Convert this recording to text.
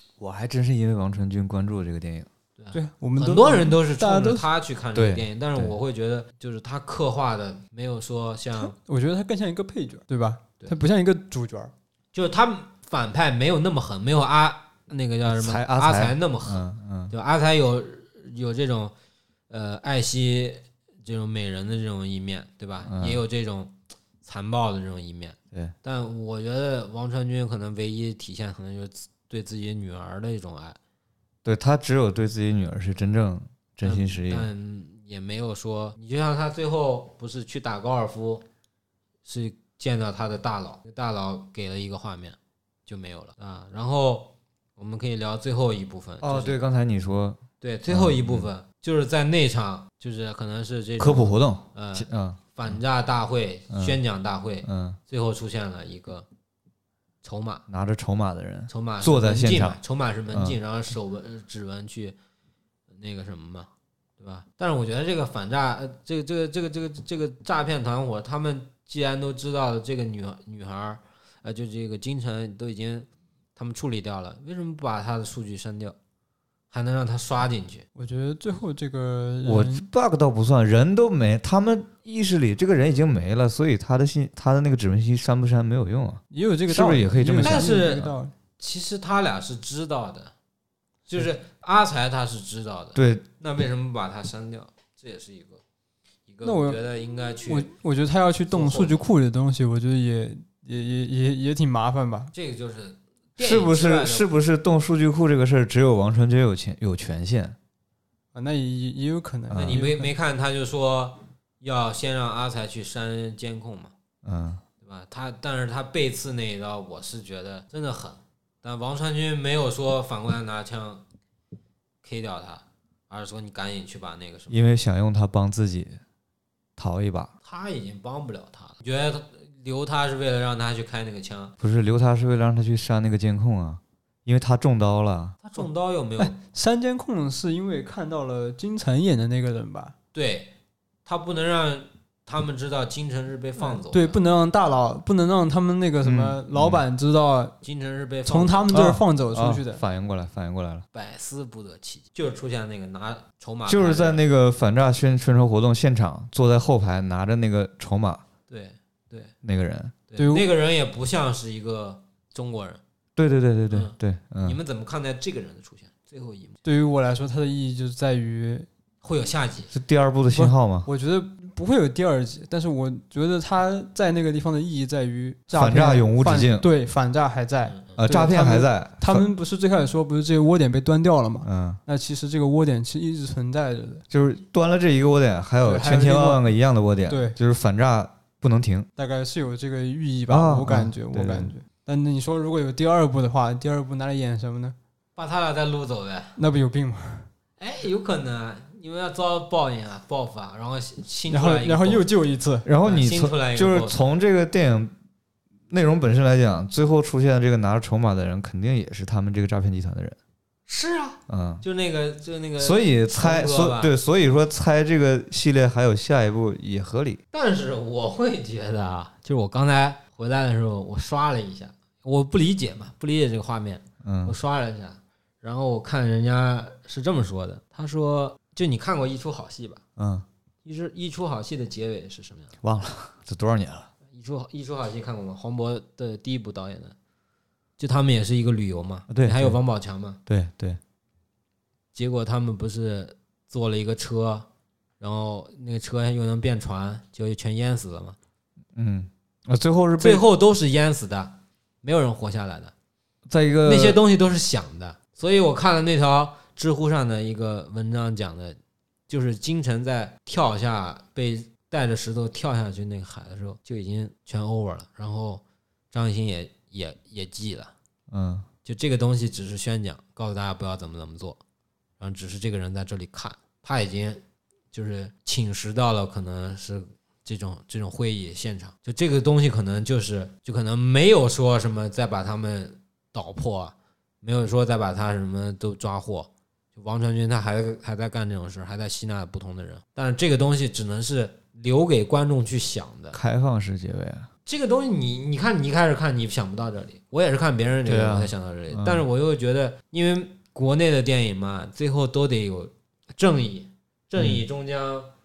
我还真是因为王传君关注了这个电影。对啊对，我们很都多人都是大家冲着都他去看这个对电影，但是对我会觉得就是他刻画的没有说像，我觉得他更像一个配角，对吧？对他不像一个主角，就是他反派没有那么狠，没有阿那个叫什么才阿阿才才那么狠，嗯嗯，就阿才有有这种呃爱惜这种美人的这种一面，对吧？嗯也有这种残暴的这种一面。对，但我觉得王传君可能唯一体现可能就是自对自己女儿的一种爱，对他只有对自己女儿是真正真心实意的。嗯但也没有说你就像他最后不是去打高尔夫，是见到他的大佬，大佬给了一个画面就没有了啊。然后我们可以聊最后一部分，哦，就是对，刚才你说对，最后一部分、就是在那场，就是可能是这种科普活动，呃其嗯反诈大会、嗯宣讲大会，嗯，最后出现了一个筹码，拿着筹码的人，筹码是坐在门禁现嘛场嗯筹码是门禁，然后手纹呃指纹去那个什么嘛，对吧？但是我觉得这个反诈，呃这个这个这个这个这个诈骗团伙，他们既然都知道了这个女女孩儿，呃，就这个金晨都已经他们处理掉了，为什么不把她的数据删掉，还能让她刷进去？我觉得最后这个我人 bug 倒不算，人都没，他们意识里这个人已经没了，所以他的信，他的那个指纹信息删不删没有用啊。也有这个是不道是理，也可以这么有想这个但是道理其实他俩是知道的，就是阿才他是知道的，对，那为什么不把他删掉？这也是一个一个，那我觉得应该我去，我觉得他要去动做后数据库里的东西，我觉得也也也也也挺麻烦吧。这个就是电是影不之外是的是不是动数据库这个事儿，只有王传君有权有权限？啊，那也也也有可能。那啊你也没有可能没看他就说要先让阿才去删监控嘛，嗯，对吧？他但是他背刺那一刀，我是觉得真的狠。但王传君没有说反过来拿枪 K 掉他，而是说你赶紧去把那个什么，因为想用他帮自己逃一把，他已经帮不了他了。你觉得他留他是为了让他去开那个枪？不是留他是为了让他去删那个监控啊，因为他中刀了。他中刀又没哎有？删监控是因为看到了金晨演的那个人吧？对，他不能让他们知道金城是被放走的，对，不能让大佬，不能让他们那个什么嗯老板知道金城是被放从走他们这儿放走出去啊的。反应过来，反应过来了，百思不得其解，就是出现那个拿筹码牌的，就是在那个反诈宣宣传活动现场，坐在后排拿着那个筹码对对那个人。对那个人也不像是一个中国人。对对对对对嗯对，你嗯，们怎么看待这个人的出现？最后一幕对于我来说，它的意义就在于，会有下集，是第二部的信号吗？我觉得不会有第二集，但是我觉得他在那个地方的意义在于反诈永无止反境对，反诈还在。嗯嗯呃，对诈骗他们还在，他们不是最开始说不是这个窝点被端掉了吗？嗯，那其实这个窝点是一直存在着的，就是端了这一个窝点，还有对还有千千万万个一样的窝点，对就是反诈不能停。大概是有这个寓意吧，啊我感觉，啊我对对感觉。但那你说如果有第二部的话，第二部拿来演什么呢？把他俩再撸走呗。那不有病吗？哎，有可能啊你们要遭报应啊，报复啊，然后新新然出后来一个然后 boss 嗯又救一次，然后你新从出来一个就是 boss 从这个电影内容本身来讲，最后出现的这个拿着筹码的人，肯定也是他们这个诈骗集团的人，是啊，嗯。就那个就那个，所以猜，哥吧所对，所以说猜这个系列还有下一步也合理。但是我会觉得啊，就是我刚才回来的时候，我刷了一下，我不理解嘛，不理解这个画面，嗯我刷了一下，然后我看人家是这么说的，他说：“就你看过一出好戏吧？嗯，一出一出好戏的结尾是什么样？忘了这多少年了，一出一出好戏看过吗？黄渤的第一部导演的，就他们也是一个旅游嘛，啊对还有对王宝强嘛。对对，结果他们不是坐了一个车，然后那个车又能变船，就全淹死了嘛。嗯，啊，最后是被最后都是淹死的，没有人活下来的。在一个那些东西都是想的。所以我看了那条知乎上的一个文章，讲的就是金晨在跳下被带着石头跳下去那个海的时候，就已经全 over 了。然后张艺兴也也也记了，嗯就这个东西只是宣讲，告诉大家不要怎么怎么做，然后只是这个人在这里看，他已经就是侵蚀到了可能是。这种这种会议现场，就这个东西可能就是，就可能没有说什么再把他们倒破啊，没有说再把他什么都抓获。就王传君他还还在干这种事儿，还在吸纳不同的人，但是这个东西只能是留给观众去想的。开放式结尾啊，这个东西你你看你一开始看你想不到这里，我也是看别人这对个啊我才想到这里，嗯但是我又觉得，因为国内的电影嘛，最后都得有正义，正义终将嗯